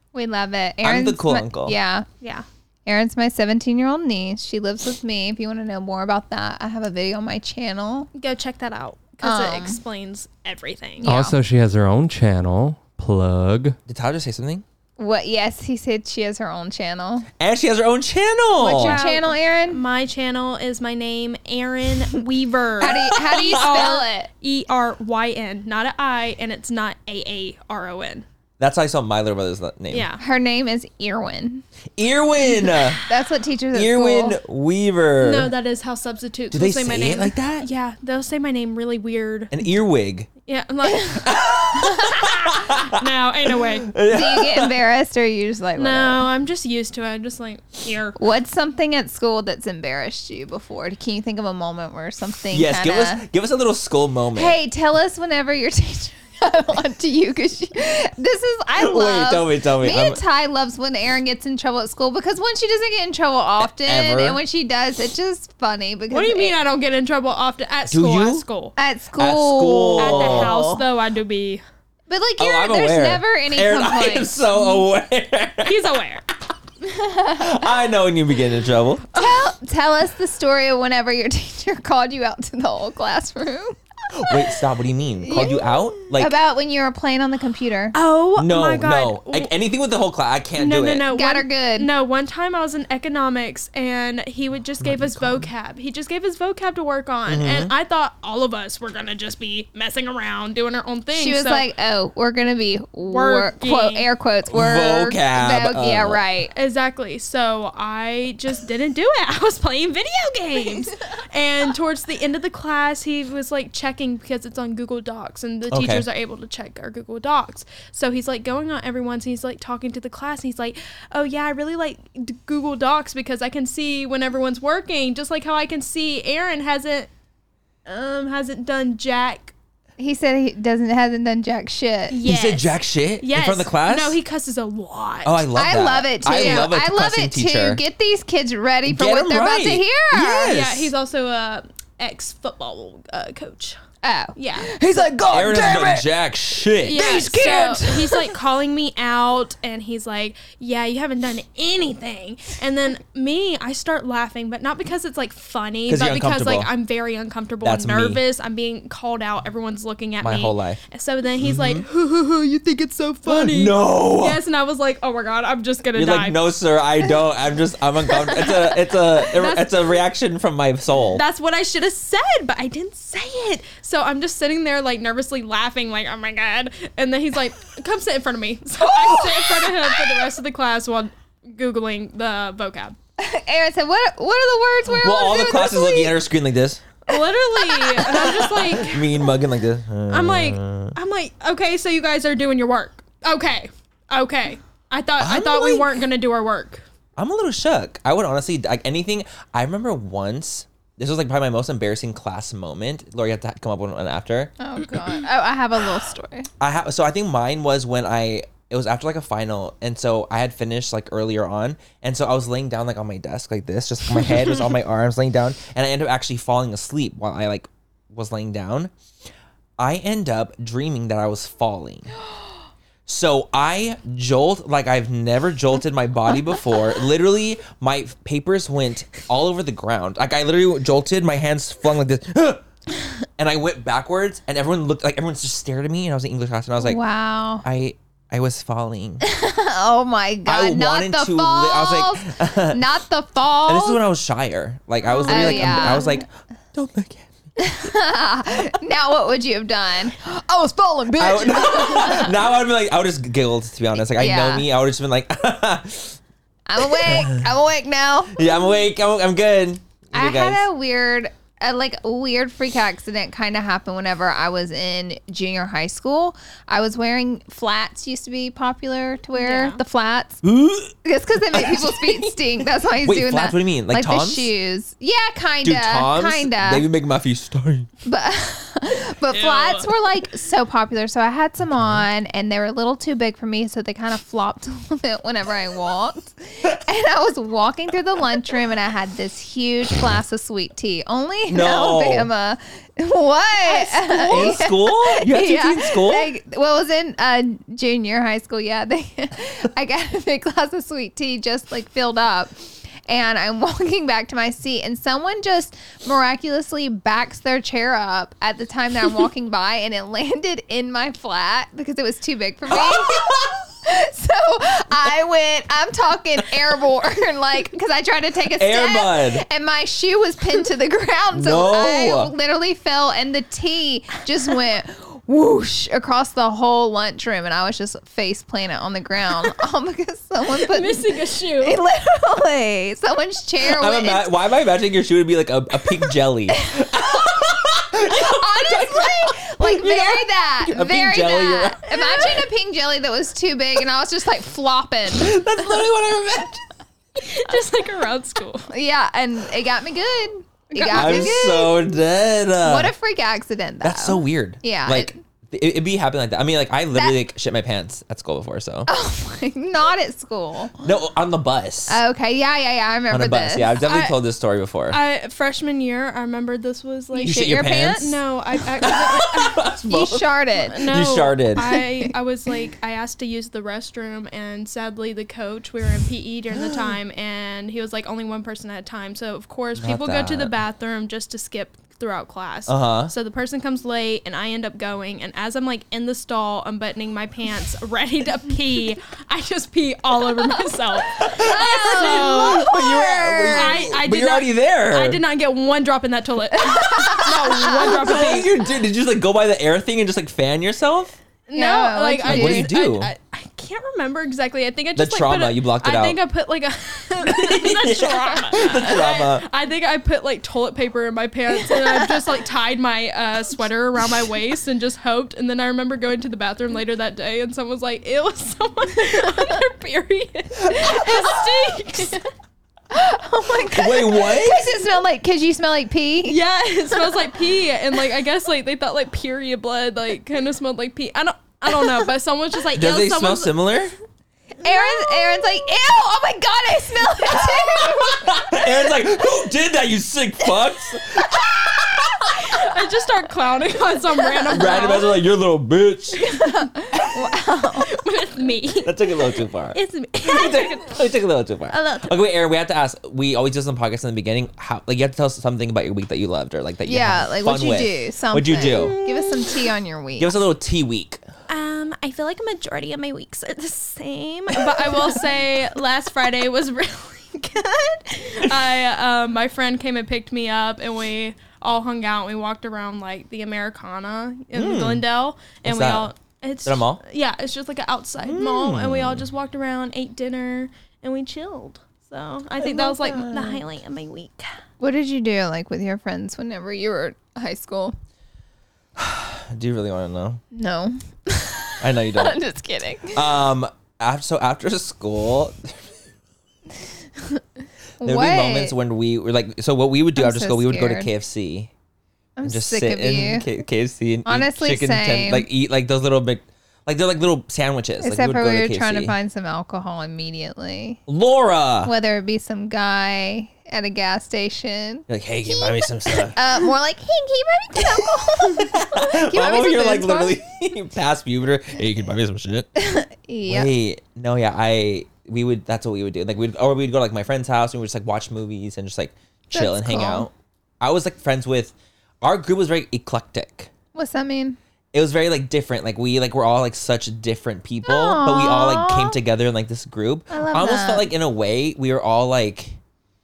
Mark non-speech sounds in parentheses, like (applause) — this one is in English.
we love it. I'm the cool my- uncle. Yeah. Yeah. Aaron's my 17 year old niece. She lives with me. If you want to know more about that, I have a video on my channel. Go check that out because Um, it explains everything. Also, she has her own channel. Plug. Did Tyler just say something? What? Yes, he said she has her own channel. And she has her own channel. What's your Wow. channel, Aaron? My channel is my name, Aaron Weaver. How do you, how (laughs) Oh. do you spell it? E R Y N, not a I, and it's not A A R O N. That's how I saw my little brother's la- name. Yeah. Her name is Irwin. (laughs) Irwin. That's what teachers at (laughs) Irwin school. Weaver. No, that is how substitutes Do they will say, my say it name like that? Yeah, they'll say my name really weird. An earwig. Yeah, I'm like, (laughs) no, ain't no way. No, Do you get embarrassed or are you just like, whatever? I'm just used to it. I'm just like here. What's something at school that's embarrassed you before? Can you think of a moment where something? Yes, kinda, give us give us a little skull moment. Hey, tell us whenever your (laughs) teacher got on to you because this is I (laughs) Wait, love. tell me, tell me. Me I'm- and Ty loves when Aaron gets in trouble at school because one, she doesn't get in trouble often, Ever. and when she does, it's just funny because What do you mean it- I don't get in trouble often at Do school? you? At school. at school? school. At Oh. the house though, I do be. But like, Oh, you're, I'm there's aware. never any Aaron, I am complaints. so aware. He's aware. I know when you begin in trouble. Oh, tell, tell us the story of whenever your (laughs) teacher called you out to the whole classroom Wait, stop. What do you mean? Called you out? Like about when you were playing on the computer. Oh no, my god. no. Like anything with the whole class, I can't no, do no, it. no. Got One- her good. No, one time I was in economics and he would just gave us vocab. He just gave us vocab to work on, Mm-hmm. and I thought all of us were gonna just be messing around, doing our own thing. She was so- like, "Oh, we're gonna be work, Working. quote air quotes work, Vocab, voc- yeah, uh, right. Exactly. So I just didn't do it. (laughs) I was playing video (laughs) games. and towards the end of the class, he was like checking because it's on Google Docs and the Okay. teachers are able to check our Google Docs. So he's like going on everyone's and he's like talking to the class and he's like, oh yeah, I really like d- Google Docs because I can see when everyone's working, just like how I can see Aaron hasn't um hasn't done jack. He said he doesn't hasn't done jack shit. Yes. He said jack shit Yes. in front of the class. No, he cusses a lot. Oh, I love I that. love it too. I love, a I love cussing it teacher. too. Get these kids ready for Get what 'em they're about to right. hear. Yes. Yeah, he's also a ex football uh, coach. Oh. Yeah. He's like, God Aaron doesn't know damn it, jack shit. Yeah, These so kids! (laughs) he's like calling me out and he's like, Yeah, you haven't done anything. And then me, I start laughing, but not because it's like funny, 'Cause but you're because like uncomfortable. I'm very uncomfortable, That's me. nervous, I'm being called out, everyone's looking at My me. whole life. Mm-hmm. So then he's like, hoo, hoo, hoo, you think (gasps) it's so funny. No. Yes, and I was like, Oh my god, I'm just gonna You're die. like, no, sir, I don't. I'm just, I'm uncomfortable. It's a, it's a, it's a reaction from my soul. That's what I should have said, but I didn't say it. So I'm just sitting there, like nervously laughing, like, oh my God. And then he's like, come sit in front of me. So (laughs) I sit in front of him for the rest of the class while Googling the vocab. Aaron said, "What? What are the words we're well, all all the doing classes this looking week?" at her screen like this, Literally. And I'm just like, mean mugging like this. I'm like, Uh. I'm like, okay, so you guys are doing your work. Okay. Okay. I thought i I'm thought we like- weren't gonna do our work. I'm a little shook. I would honestly like anything. I remember once. This was like probably my most embarrassing class moment. Lori had to come up with one after. Oh god. Oh, I have a little story. I ha- so I think mine was when I it was after like a final, and so I had finished like earlier on, and so I was laying down like on my desk like this, just my head was on my arms laying down, and I ended up actually falling asleep while I like was laying down. I end up dreaming that I was falling. So I jolt like I've never jolted my body before. (laughs) literally, my papers went all over the ground. Like I literally jolted, my hands flung like this, (gasps) and I went backwards. And everyone looked like everyone just stared at me. And I was in English class, and I was like, Wow. I I (laughs) was falling. Oh my god. I not wanted the falls. to. Li- I was (laughs) like, not the falls. and this is when I was shyer. Like I was Oh, literally like, um, yeah. I was like, don't look at me. now what would you have done? I was falling, bitch. I would, (laughs) now I'd be like, I would just giggled to be honest. Like I Yeah. know me. I would just been like, (laughs) (laughs) I'm awake. I'm awake now. yeah, I'm awake. I'm, I'm good. You I guys. had a weird, a, like weird freak accident kind of happened whenever I was in junior high school. I was wearing flats. Used to be popular to wear Yeah. the flats. It's because they make (laughs) people's feet stink. That's why he's Wait, doing flats? that. What do you mean? Like the Toms? shoes? Yeah, kinda, Dude, Tom's, kinda. they would make my feet stink. but (laughs) but flats were like so popular, so I had some on, and they were a little too big for me, so they kind of flopped (laughs) a little bit whenever I walked. and I was walking through the lunchroom, and I had this huge glass of sweet tea. Only in No. Alabama. (laughs) What? (laughs) In school? (laughs) You had yeah. in school? They, well, it was in uh, junior high school. Yeah, they, (laughs) I got (laughs) a big glass of sweet tea just like filled up. And I'm (laughs) walking back to my seat, and someone just miraculously backs their chair up at the time that (laughs) I'm walking by, and it landed in my flat because it was too big (laughs) for me. (laughs) so I went, I'm talking airborne, (laughs) like, because I tried to take a Air step, bud. and my shoe was pinned to the ground. So No. I literally fell, and the tea just went whoosh across the whole lunchroom, and I was just face planted on the ground, (laughs) all because someone put Missing a shoe. (laughs) literally someone's chair I'm went. ima- into- why am I imagining your shoe would be like a, a pink jelly? (laughs) honestly, like You know, very that, a pink very jelly, you're that. (laughs) Imagine a pink jelly that was too big, and I was just like flopping. That's literally what I imagined. (laughs) Just like around school. Yeah, and it got me good. It got me I'm good. so dead. uh, what a freak accident! Though. That's so weird. Yeah, Like, it, it'd be happening like that. I mean, like, I literally like, shit my pants at school before, so. (laughs) Oh. not at (laughs) school. No, on the bus. Okay, yeah, yeah, yeah. I on remember a bus. this. Yeah, I've definitely I- told this story before. (laughs) I freshman year, I remember this was like you shit your, your pants? pants? no, I accidentally You (laughs) sharded. No, sharded. (laughs) I, I was like, I asked to use the restroom, and sadly, the coach, we were in PE during (gasps) the time, and he was like, only one person at a time. So, of course, people go to the that. bathroom just to skip throughout class. Uh-huh. So the person comes late, and I end up going, and as I'm like in the stall, unbuttoning my pants, (laughs) ready to pee, I just pee (laughs) all over myself. So- But you were, I, I but did you're not, already there. I did not get one drop in (laughs) that toilet. (laughs) no, one drop of pee. you did. Did you just like go by the air thing and just like fan yourself? No, Yeah, like, like I you What do you just- I- do? I, I can't remember exactly. I think I just like, trauma, put a, you blocked it I out. think I put like a (laughs) (laughs) the trauma. Drama. I think I put like toilet paper in my pants and I just like tied my uh, sweater around my waist and just hoped. And then I remember going to the bathroom later that day and someone was (laughs) like, "It was someone on their period. It stinks." (laughs) Oh my god. Wait, what? Does it smell like? Cause you smell like pee. Yeah, it smells like pee, and like I guess like they thought like period blood like kind of smelled like pee. I don't, I don't know, but someone's just like, Does ew, they smell someone's- similar? Aaron, Aaron's like, ew. Oh my god, I smell (laughs) it too. (laughs) Aaron's like, who did that, you sick fucks? I just start clowning on some random Random girl. as like, you're a little bitch. It's me. That took a little too far. (laughs) It's (laughs) me. it took a little too far. little too okay, wait, Aaron, we have to ask. We always do some podcasts in the beginning. How like you have to tell us something about your week that you loved or like that you Yeah, had like fun what you with. do. Something. What'd you do? Give us some tea on your week. Give us a little tea week. Um, I feel like a majority of my weeks are the same, but I will say last Friday was (laughs) really good. I um, my friend came and picked me up, and we all hung out. We walked around like the Americana in Glendale, and Hmm. What's we that? all it's Is it a mall? Hmm. Yeah, it's just like an outside mall, and we all just walked around, ate dinner, and we chilled. So I think that was like the highlight of my week. what did you do like with your friends whenever you were high school? Do you really want to know? No, I know you don't. (laughs) I'm just kidding. um, after, so after school, there would be What? moments when we were like, so what we would do I'm after so school, we would go to scared. KFC. I'm and just sick sit of in you. K- KFC and Honestly, eat chicken ten- same. like eat like those little big, like they're like little sandwiches. Except like, for we would were go to trying to KFC. find some alcohol immediately. Laura. Whether it be some guy at a gas station. You're like, hey, can you buy me some stuff? Uh, more like, hey, can you buy me some (laughs) alcohol? (laughs) Can you buy Mom me over some here, like food for- literally (laughs) past puberty. Hey, you can buy me (laughs) some shit. Yeah. Wait, no, yeah, I we would. That's what we would do. Like we'd or we'd go to like my friend's house and we would just like watch movies and just like chill That's and hang cool. out. I was like friends with. Our group was very eclectic. What's that mean? It was very like different. Like we like were all like such different people, but we all like came Aw. together in like this group. I love almost that. felt like in a way we were all like.